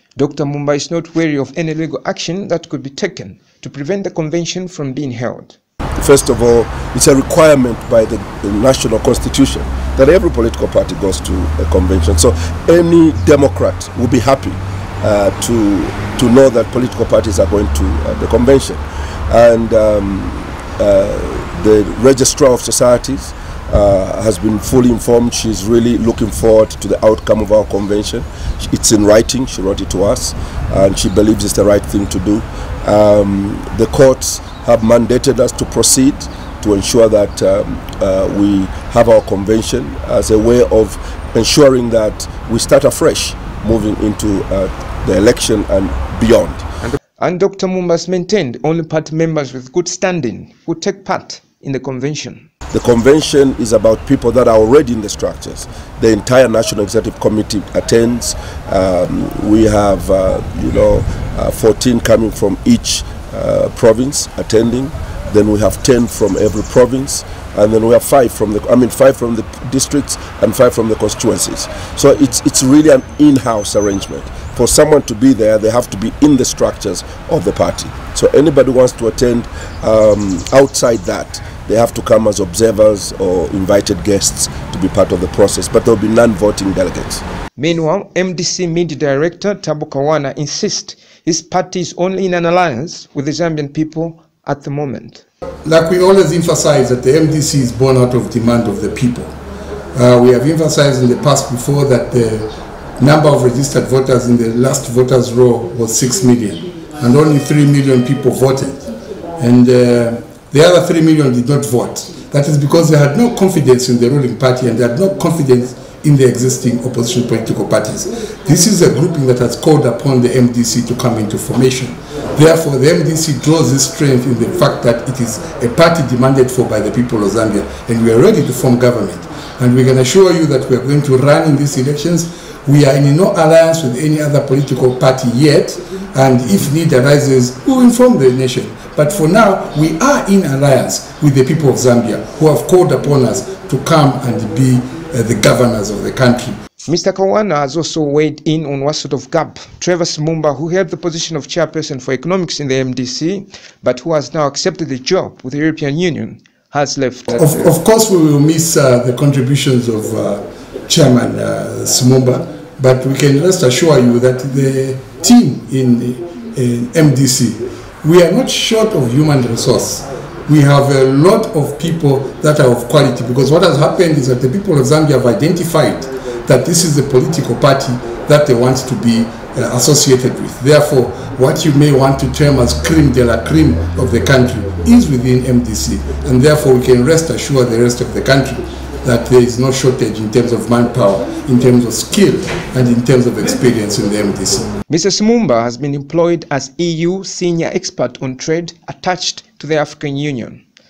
Dr. Mumba is not wary of any legal action that could be taken to prevent the convention from being held. First of all, it's a requirement by the, national constitution that every political party goes to a convention. So any Democrat will be happy uh, to, to know that political parties are going to uh, the convention. And um, uh, the Registrar of Societies uh, has been fully informed. She's really looking forward to the outcome of our convention. It's in writing, she wrote it to us, and she believes it's the right thing to do. Um, the courts have mandated us to proceed to ensure that um, uh, we have our convention as a way of ensuring that we start afresh moving into uh, the election and beyond. And, and Dr. Mumbas maintained only party members with good standing would take part in the convention. The convention is about people that are already in the structures. The entire National Executive Committee attends. Um, we have, uh, you know, uh, 14 coming from each Uh, province attending. Then we have 10 from every province, and then we have five from the, I mean, five from the districts and five from the constituencies. So it's it's really an in-house arrangement. For someone to be there, they have to be in the structures of the party. So anybody who wants to attend um, outside that, they have to come as observers or invited guests to be part of the process, but there will be non-voting delegates. Meanwhile, MDC Media Director Thabo Kawana insists his party is only in an alliance with the Zambian people at the moment. Like we always emphasize that the MDC is born out of demand of the people. Uh, we have emphasized in the past before that the number of registered voters in the last voters roll was 6 million and only 3 million people voted. And uh, the other 3 million did not vote. That is because they had no confidence in the ruling party and they had no confidence in the existing opposition political parties. This is a grouping that has called upon the MDC to come into formation. Therefore, the MDC draws its strength in the fact that it is a party demanded for by the people of Zambia, and we are ready to form government. And we can assure you that we are going to run in these elections. We are in no alliance with any other political party yet, and if need arises, we will inform the nation. But for now, we are in alliance with the people of Zambia who have called upon us to come and be uh, the governors of the country. Mr. Kawana has also weighed in on what sort of gap Trevor Mumba, who held the position of chairperson for economics in the MDC, but who has now accepted the job with the European Union, has left. Of, of course, we will miss uh, the contributions of uh, Chairman uh, but we can rest assure you that the team in, in MDC, we are not short of human resource we have a lot of people that are of quality because what has happened is that the people of Zambia have identified that this is the political party that they want to be uh, associated with. Therefore, what you may want to term as cream de la cream of the country is within MDC. And therefore, we can rest assured the rest of the country that there is no shortage in terms of manpower, in terms of skill, and in terms of experience in the MDC. Mr. Smumba has been employed as EU senior expert on trade attached to the African Union.